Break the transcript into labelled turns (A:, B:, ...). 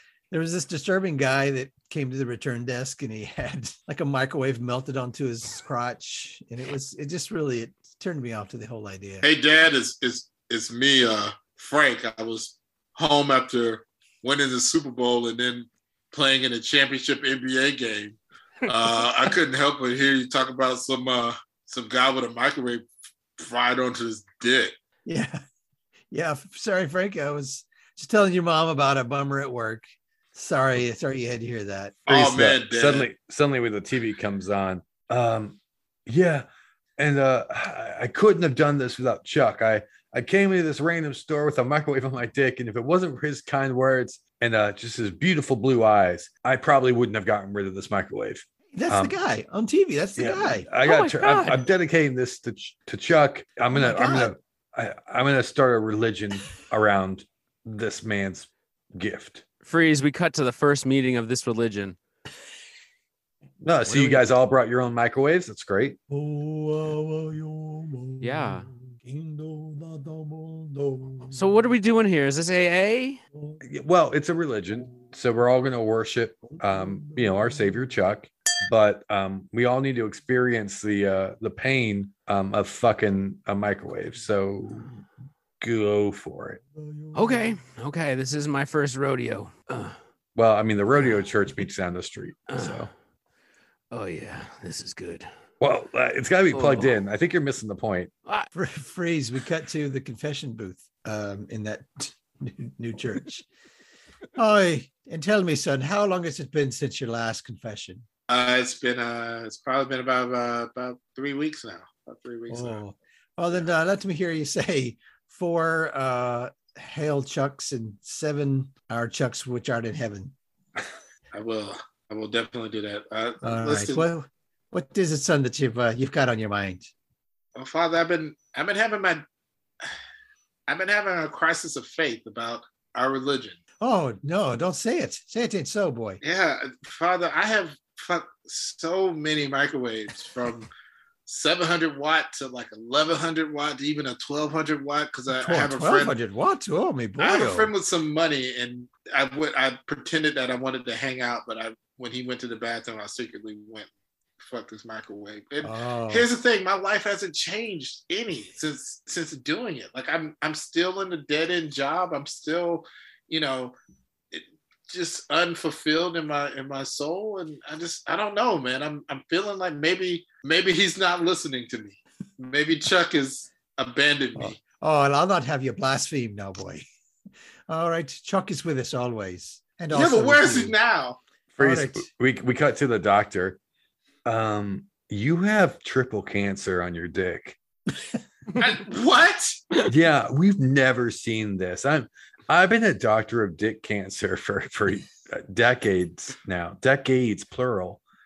A: there was this disturbing guy that came to the return desk and he had like a microwave melted onto his crotch, and it was it just really it turned me off to the whole idea.
B: Hey, Dad, it's it's it's me, uh, Frank. I was home after winning the Super Bowl and then playing in a championship NBA game. Uh, I couldn't help but hear you talk about some uh, some guy with a microwave fried onto his dick.
A: Yeah, yeah. f- Sorry, Frank. I was just telling your mom about a bummer at work. Sorry, sorry you had to hear that.
B: Oh
C: Freeze
B: man,
C: that.
B: Dad.
C: suddenly suddenly when the TV comes on. Um yeah. And uh I I couldn't have done this without Chuck. I I came into this random store with a microwave on my dick, and if it wasn't for his kind words and uh just his beautiful blue eyes, I probably wouldn't have gotten rid of this microwave.
A: That's
C: Um,
A: the guy on TV. That's the guy.
C: I
D: Oh
C: got
D: my
C: Chuck- I'm,
D: God.
C: I'm dedicating this to Ch- to Chuck. I'm
A: Oh my
C: gonna I'm gonna
A: God.
C: I, I'm gonna start a religion around this man's gift.
D: Freeze, we cut to the first meeting of this religion.
C: No,
D: What
C: so
D: do
C: you
D: we-
C: guys all brought your own microwaves. That's great.
D: Yeah. So, what are we doing here? Is this AA?
C: well it's a religion so we're all going to worship um you know our savior chuck but um we all need to experience the uh the pain um of fucking a microwave so go for it
D: Okay, okay, this is my first rodeo. Uh,
C: well i mean the rodeo church meets down the street
D: uh,
C: so
D: Oh, yeah, this is good.
C: well uh, it's got to be plugged
D: Oh.
C: in i think you're missing the point
A: Fr- Freeze. We cut to the confession booth um, in that new, new church. Hi, and tell me, son, how long has it been since your last confession?
B: Uh, it's been uh, it's probably been about uh, about three weeks now. About three weeks now.
A: Oh, well, then uh, let me hear you say four uh, hail chucks and seven our chucks which aren't in heaven.
B: I will. I will definitely do that. Uh,
A: All right.
B: listen,
A: Well, what is it, son, that you've uh, you've got on your mind?
B: oh, Father, I've been I've been having my I've been having a crisis of faith about our religion.
A: Oh no, don't say it. Say it ain't so, boy.
B: Yeah, Father, I have fucked so many microwaves from 700 watt to like 1100 watt, to even a 1200 watt. Because I, I have a
A: Twelve
B: friend.
A: hundred watts. Oh, me boy.
B: I had a friend with some money, and I would I pretended that I wanted to hang out, but I when he went to the bathroom, I secretly went fuck this microwave. And
A: Oh.
B: here's the thing: my life hasn't changed any since since doing it. Like I'm I'm still in the dead end job. I'm still, you know, it, just unfulfilled in my in my soul, and I just I don't know, man. I'm I'm feeling like maybe maybe he's not listening to me. Maybe Chuck has abandoned me.
A: Oh, and I'll not have you blaspheme now, boy. All right, Chuck is with us always. And
B: yeah,
A: also
B: but where is
A: with
B: he
A: you.
B: now?
C: Freeze.
A: Product.
C: We we cut to the doctor. Um, you have triple cancer on your dick.
B: I, what?
C: yeah, we've never seen this. I'm I've been a doctor of dick cancer for for uh, decades now, decades plural,